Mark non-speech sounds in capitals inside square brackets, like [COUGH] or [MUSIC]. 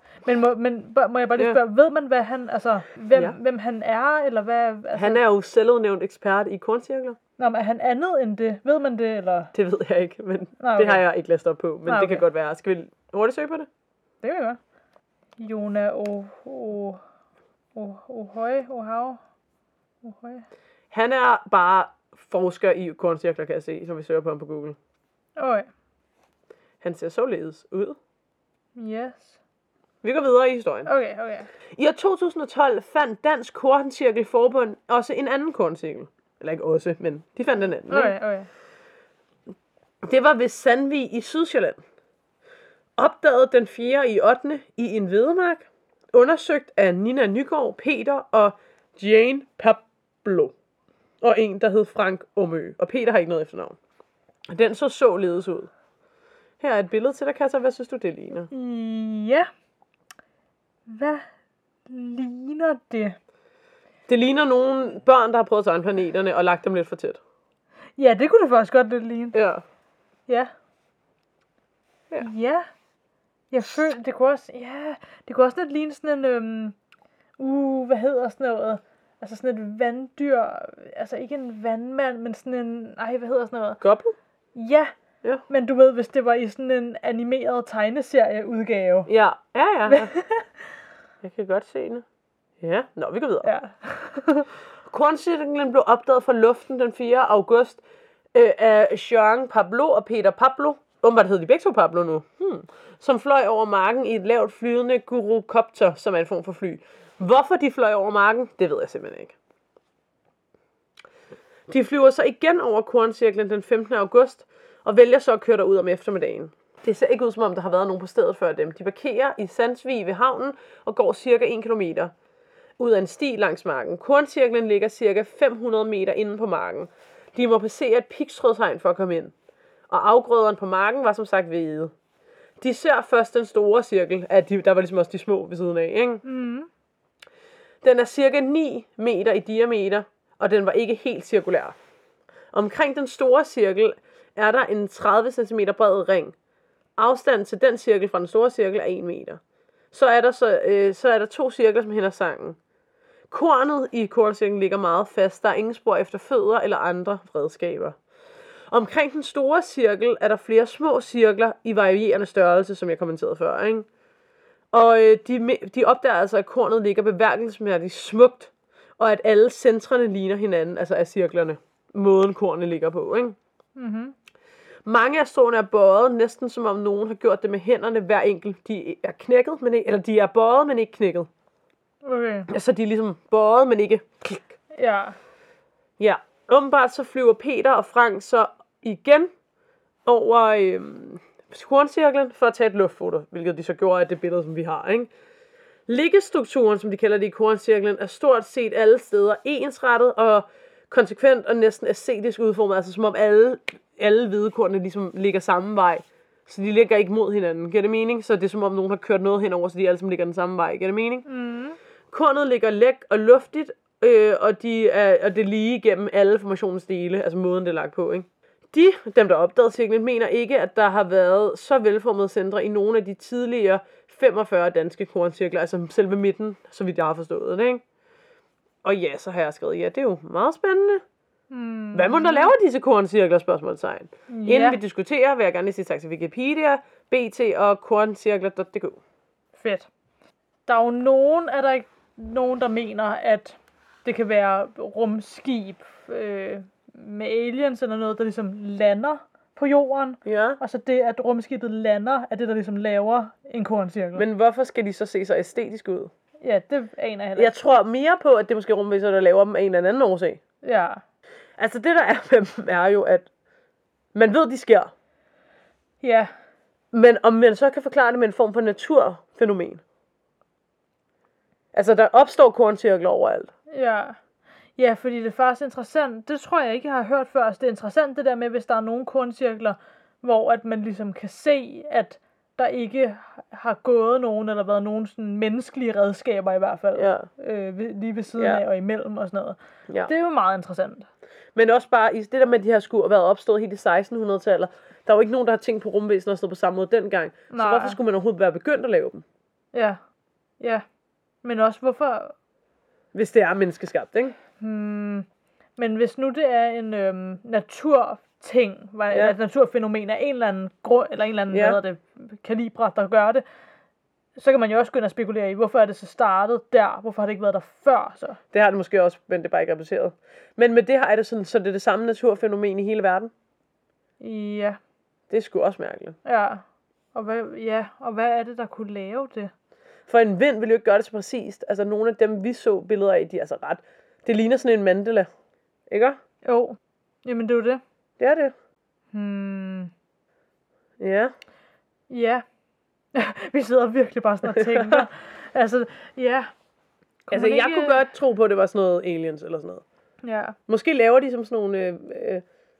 Men må, men bør- må jeg bare lige Ja. spørge, ved man, hvad han, altså, hvem, Ja. ja. hvem han er, eller hvad, altså, han... Han er jo selvudnævnt ekspert i korncirkler. Nå, men er han andet end det? Ved man det, eller? Det ved jeg ikke, men Nej, Det har okay. jeg ikke læst op på, men Nej, det kan okay. godt være. Skal vi hurtigt søge på det? Det kan vi godt. Jona O... O... O... Ohøj, Ohav. Ohøj. Han er bare forsker i korncirkler, kan jeg se, når vi søger på ham på Google. Okay. Han ser således ud. Yes. Vi går videre i historien. Okay, okay. I år 2012 fandt Dansk Korncirkelforbund også en anden korncirkel. Eller ikke også, men de fandt en anden. ikke? Okay, okay. Det var ved Sandvig i Sydsjælland. Opdaget den 4. i 8. i en hvedemark. Undersøgt af Nina Nygaard, Peter og Jane Pablo. Og en, der hed Frank Omø. Og Peter har ikke noget efternavn. Den så således ud. Her er et billede til dig, Katja. Hvad synes du, det ligner? Ja. Hvad ligner det? Det ligner nogle børn, der har prøvet at tegne planeterne og lagt dem lidt for tæt. Ja, det kunne det faktisk godt lidt ligne. Ja. Ja. Ja. Ja. Jeg føler, det kunne også, ja, det kunne også lidt ligne sådan en, øhm, uh, hvad hedder sådan noget? Altså sådan et vanddyr, altså ikke en vandmand, men sådan en, ej, hvad hedder sådan noget? Goblin? Ja, Ja. men du ved, hvis det var i sådan en animeret tegneserieudgave. Ja, ja, ja. ja. [LAUGHS] Jeg kan godt se det. Ja, nå, vi går videre. Ja. Korncirklen blev opdaget fra luften den 4. august øh, af Jean Pablo og Peter Pablo. Åbenbart hedder de begge to Pablo nu. Hmm. Som fløj over marken i et lavt flydende gurukopter, som er en form for fly. Hvorfor de fløj over marken, det ved jeg simpelthen ikke. De flyver så igen over korncirklen den 15. august, og vælger så at køre derud om eftermiddagen. Det ser ikke ud, som om der har været nogen på stedet før dem. De parkerer i Sandsvig ved havnen og går cirka 1 kilometer ud af en sti langs marken. Korncirklen ligger cirka 500 meter inde på marken. De må passere et pigtrådshegn for at komme ind. Og afgrøderne på marken var som sagt hvide. De ser først den store cirkel, at de, der var ligesom også de små ved siden af, ikke? Mm. Den er cirka 9 meter i diameter, og den var ikke helt cirkulær. Omkring den store cirkel er der en 30 cm bred ring. Afstanden til den cirkel fra den store cirkel er 1 meter. Så er der, så, øh, så er der to cirkler, som hænder sangen. Kornet i korncirklen ligger meget fast. Der er ingen spor efter fødder eller andre redskaber. Omkring den store cirkel er der flere små cirkler i varierende størrelse, som jeg kommenterede før. Ikke? Og øh, de, me- de opdager altså, at kornet ligger beværkelsesmærdigt smukt, og at alle centrene ligner hinanden, altså af cirklerne. Måden kornet ligger på, ikke? Mm-hmm. Mange af stråene er bøjet, næsten som om nogen har gjort det med hænderne hver enkelt. De er knækket, men ikke, eller de er bøjet, men ikke knækket. Okay. Altså, de er ligesom bøjet, men ikke klik. Ja. Ja, åbenbart så flyver Peter og Frank så igen over, øhm, korncirklen for at tage et luftfoto, hvilket de så gjorde af det billede, som vi har. Ikke? Liggestrukturen, som de kalder det i korncirklen, er stort set alle steder ensrettet og konsekvent og næsten æstetisk udformet, altså som om alle, alle hvidekornene ligesom ligger samme vej. Så de ligger ikke mod hinanden, giver det mening? Så det er som om nogen har kørt noget henover, så de alle sammen ligger den samme vej, giver det mening? Mm. Kornet ligger læk og luftigt, øh, og, de er, og det er lige igennem alle formationens dele, altså måden det er lagt på, ikke? De, dem der opdagede cirklen, mener ikke, at der har været så velformede centre i nogle af de tidligere 45 danske korncirkler, altså selve midten, så vidt jeg har forstået det, ikke? Og ja, så har jeg skrevet, ja, det er jo meget spændende. Mm. Hvad må der lave disse korncirkler, spørgsmålstegn? Ja. Yeah. Inden vi diskuterer, vil jeg gerne lige sige tak til Wikipedia, BT og korncirkler.dk. Fedt. Der er jo nogen, er der ikke nogen, der mener, at det kan være rumskib øh, med aliens eller noget, der ligesom lander på jorden. Ja. Og så det, at rumskibet lander, er det, der ligesom laver en korncirkel. Men hvorfor skal de så se så æstetisk ud? ja, det aner jeg heller Jeg tror mere på, at det måske er rumvæsener, der laver dem af en eller anden årsag. ikke. Ja. Altså det der er med dem, er jo, at man ved, de sker. Ja. Men om man så kan forklare det med en form for naturfænomen. Altså der opstår korncirkler overalt. Ja. Ja, fordi det er faktisk interessant. Det tror jeg ikke, jeg har hørt før. Altså, det er interessant det der med, hvis der er nogle korncirkler, hvor at man ligesom kan se, at der ikke har gået nogen, eller været nogen sådan menneskelige redskaber i hvert fald, Ja. øh, ved- lige ved siden Ja. af og imellem og sådan noget. Ja. Det er jo meget interessant. Men også bare i det der med, at de her skulle have været opstået helt i 1600-tallet. Der er jo ikke nogen, der har tænkt på rumvæsener og sådan noget på samme måde dengang. Nej. Så Nej. hvorfor skulle man overhovedet være begyndt at lave dem? Ja. Ja. Men også hvorfor... Hvis det er menneskeskabt, ikke? Hmm, men hvis nu det er en øhm, naturting, var, Ja. ja. et naturfænomen af en eller anden grund, eller en eller anden, Ja. ja. hvad hedder det, kalibre, der gør det, så kan man jo også gå ind og spekulere i, hvorfor er det så startet der? Hvorfor har det ikke været der før så? Det har det måske også, men det er bare ikke rapporteret. Men med det her er det sådan, så det er det samme naturfænomen i hele verden. Ja, Det er sgu også mærkeligt. ja. Og hvad, ja, og hvad er det, der kunne lave det? For en vind ville jo ikke gøre det så præcist. Altså, nogle af dem, vi så billeder af, de er altså ret... Det ligner sådan en mandala. Ikke? også? Jo, jamen det er jo det. Det er det. Hmm. Ja. Ja. [LAUGHS] Vi sidder virkelig bare sådan og tænker. altså, ja. Kunne Altså, man jeg ikke- kunne godt tro på, at det var sådan noget aliens eller sådan noget. Ja. Måske laver de som sådan nogle... Øh, øh,